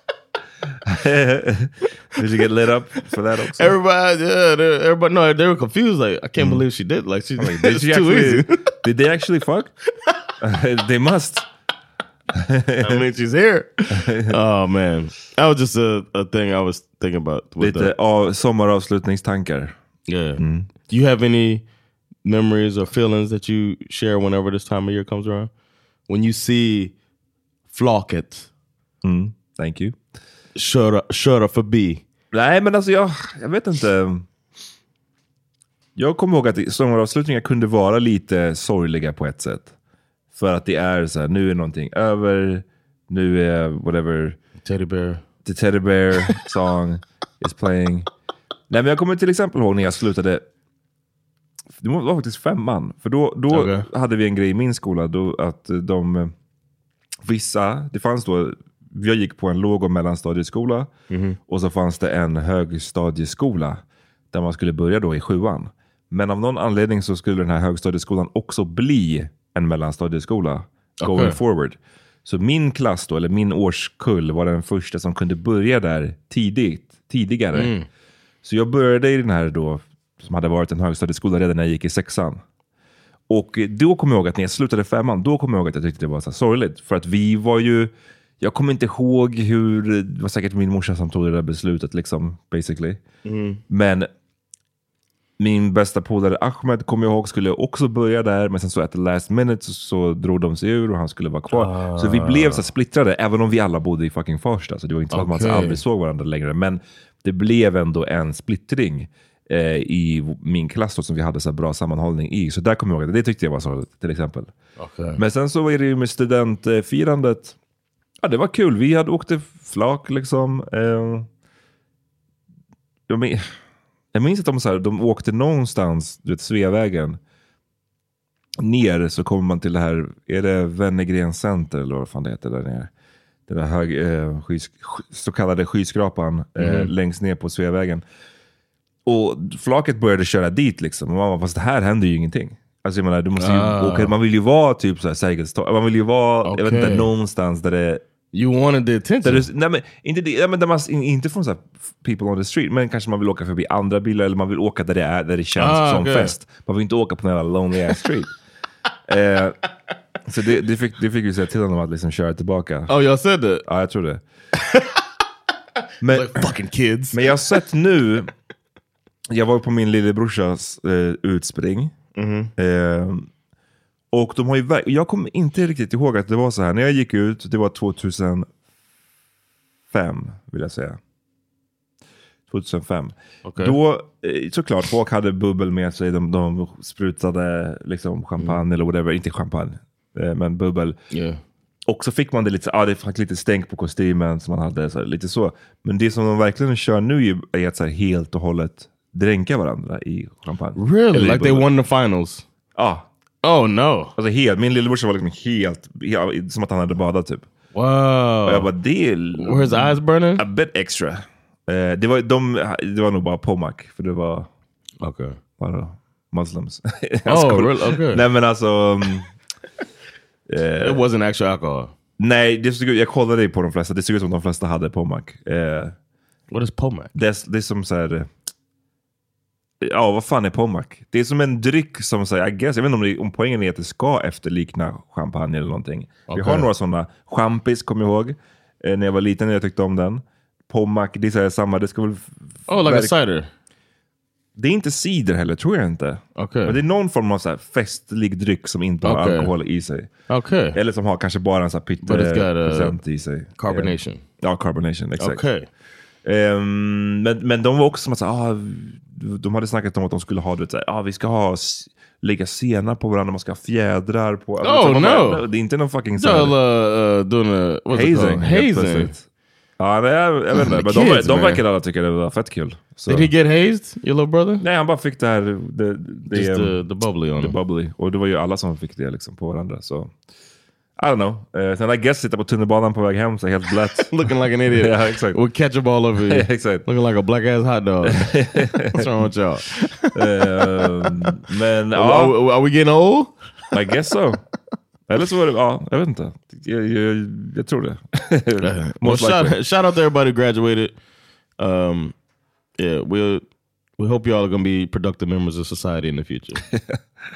Did you get lit up for that also? everybody, yeah, everybody, no, they were confused. Like, I can't believe she did. Like, she Like, did she too actually, easy. did they actually fuck? they must. I mean, she's here. oh man, that was just a, a thing I was thinking about. With Lite the, av, sommaravslutningstankar. yeah. Do you have any memories or feelings that you share whenever this time of year comes around? When you see flocket Mm, thank you. Köra, köra förbi. Nej, men alltså jag, jag vet inte. Jag kommer ihåg att sommaravslutningar kunde vara lite sorgliga på ett sätt. För att det är så här, nu är någonting över, nu är whatever, Teddy bear. the teddy bear song is playing. Nej, men jag kommer till exempel ihåg när jag slutade, det var faktiskt femman. För då, då Okej. hade vi en grej i min skola, då att de, vissa, det fanns då, jag gick på en låg och mellanstadieskola och så fanns det en högstadieskola där man skulle börja då i sjuan. Men av någon anledning så skulle den här högstadieskolan också bli en mellanstadieskola going forward. Så min klass då, eller min årskull var den första som kunde börja där tidigt, tidigare. Mm. Så jag började i den här då, som hade varit en högstadieskola redan när jag gick i sexan. Och då kommer jag ihåg att när jag slutade femman, då kommer jag ihåg att jag tyckte det var så sorgligt. För att vi var ju, jag kommer inte ihåg hur, det var säkert min morsa som tog det där beslutet liksom, basically. Men min bästa polare Ahmed kommer jag ihåg skulle också börja där, men sen så at the last minute så, så drog de sig ur och han skulle vara kvar. Så vi blev så splittrade, även om vi alla bodde i fucking Farsta. Så det var inte så att man aldrig såg varandra längre. Men det blev ändå en splittring eh, i min klass då, som vi hade så bra sammanhållning i. Så där kommer jag ihåg, det tyckte jag var sorgligt till exempel. Okay. Men sen så var det ju med studentfirandet. Ja, det var kul. Vi hade åkte flak liksom. Eh, jag, min, jag minns att de, så här, de åkte någonstans, du vet Sveavägen. Ner så kommer man till det här, är det Wennergren Center eller vad fan det heter där nere? Den där hög, eh, skys, sk- så kallade skyskrapan eh, längst ner på Sveavägen. Och flaket började köra dit liksom. Och man bara, fast det här händer ju ingenting. Alltså jag menar, du måste ju Ah. åka, man vill ju vara typ Sergels torg. Man vill ju vara, jag vet inte, någonstans där det... You wanted the attention. Där det nej, men, inte, det, nej, men där man, inte från så här, people on the street, men kanske man vill åka förbi andra bilar eller man vill åka där det, är, där det känns Ah, som okej. fest. Man vill inte åka på den här lonely ass street. Eh, så det, det, fick, det fick vi säga till honom att liksom köra tillbaka. Oh, y'all said that? Ja, jag tror det. Men, Like fucking kids. men jag har sett nu, jag var på min lillebrorsas eh, utspring. Eh, och de har ju, jag kommer inte riktigt ihåg att det var så här. När jag gick ut, det var 2005 vill jag säga. 2005. Okej. Då, eh, såklart, folk hade bubbel med sig. De, de sprutade liksom champagne eller whatever. Inte champagne, eh, men bubbel. Yeah. Och så fick man det lite, ah, det fick lite stänk på kostymen som man hade. Så här, lite så. Men det som de verkligen kör nu är att så här, helt och hållet dränka varandra i champagne. Really? Eller Like they won the finals? Ja. Oh no. Alltså helt, min lillebrorsa var liksom helt, helt, som att han hade badat typ. Wow. Och jag bara, det är... Were his eyes burning? A bit extra. Eh, det, var, de, det var nog bara Pomac, för det var Okay. bara muslims. Oh, really? Okay. Nej men alltså... um, eh, It wasn't actual alcohol. nej, det såg ut, jag kollade på de flesta, det såg ut som de flesta hade Pomac. Eh, What is Pomac? det, det är som så här... Ja, vad fan är Pomac? Det är som en dryck som, så I guess, jag vet inte om, det, om poängen är att det ska efterlikna champagne eller någonting. Vi Okej. har några sådana. Champis kommer jag ihåg. Eh, när jag var liten, jag tyckte om den. Pomac, det är så här, samma, det ska väl... Oh, like a cider. Det är inte cider heller, tror jag inte. Okay. Men det är någon form av så festlig dryck som inte har Okej. alkohol i sig. Okay. Eller som har kanske bara en så här But it's got, uh, procent i sig. Carbonation. Ja, carbonation, exakt. Ehm, men, men de var också som att, ah, de hade snackat om att de skulle ha det så här, ah, vi ska ha lägga senap på varandra, man ska ha fjädrar på. Oh, Så man bara, no. Det är inte någon fucking så här- Y'all uh, doing a hazing. Hazing. Ja, nej, jag, jag vet inte. Men de, de verkar alla tycka det var fett kul. Så. Did he get hazed, your little brother? Nej, han bara fick det här, det, det, Just the, the bubbly on the him. bubbly. Och det var ju alla som fick det liksom på varandra. Så. I don't know. Uh, sen I guess sitta på tunnelbanan på väg hem så helt blöt. Looking like an idiot. ja, exakt. With ketchup all over you. Yeah, exakt. Looking like a black ass hot dog. What's wrong with y'all? Ehm, men Are, ja, we- are we getting old? I guess so. Eller så var det, ja, jag vet inte. Jag, jag, jag tror det. well, shout, shout out to everybody who graduated. Um, yeah, we we hope y'all are gonna be productive members of society in the future.